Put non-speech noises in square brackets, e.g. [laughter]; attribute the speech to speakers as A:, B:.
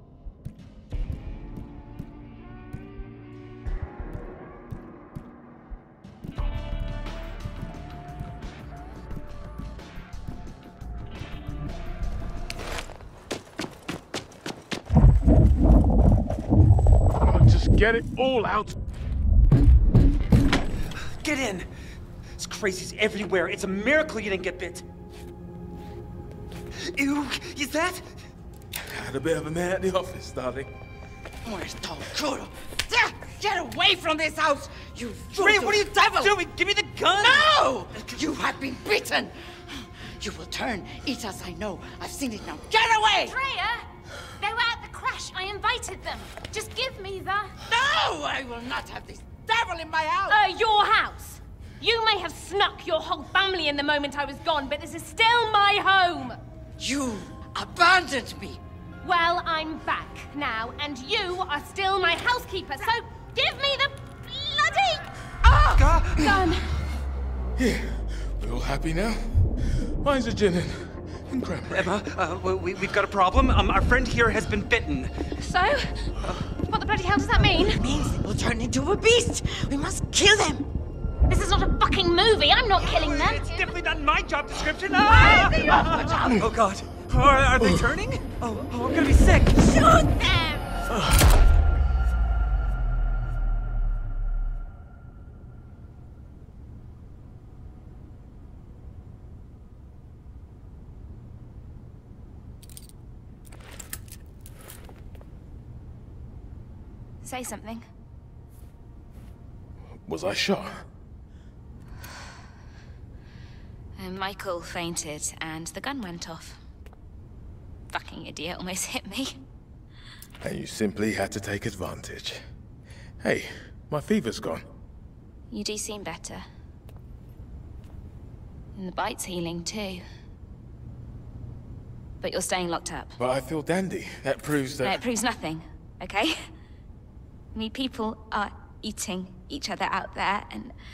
A: Get it all out.
B: Get in! This crazy's everywhere. It's a miracle you didn't get bit. Ew, is that?
A: Had a bit of a man at the office, darling.
C: Muerto crudo. Yeah, Get away from this house, you
B: Ray, what are you
C: devil!
B: doing? Give me the gun!
C: No! You have been beaten. You will turn. Eat as I know. I've seen it now. Get away!
D: Freya! They were at the crash. I invited them. Just give me the...
C: No! I will not have this devil in my house!
D: Uh, your house. You may have snuck your whole family in the moment I was gone, but this is still my home.
C: You abandoned me.
D: Well, I'm back now, and you are still my housekeeper, so give me the bloody... Ah! Gun!
A: Here, we all happy now? Mine's a gin and, and cranberry.
B: Emma, uh, we, we've got a problem. Um, our friend here has been bitten.
D: So? What the bloody hell does that mean?
C: It means they will turn into a beast. We must kill them.
D: This is not a fucking movie. I'm not killing them.
B: It's definitely not my job description.
C: Why is he off the job?
B: Oh, God. Are, are they turning? Oh, oh, I'm gonna be sick.
C: Shoot them!
D: Say something.
A: Was I shot?
D: Uh, Michael fainted, and the gun went off. Fucking idiot almost [laughs] hit me.
A: And you simply had to take advantage. Hey, my fever's gone.
D: You do seem better. And the bite's healing too. But you're staying locked up.
A: But I feel dandy. That proves
D: No,
A: that...
D: it proves nothing, okay? I mean, people are eating each other out there, and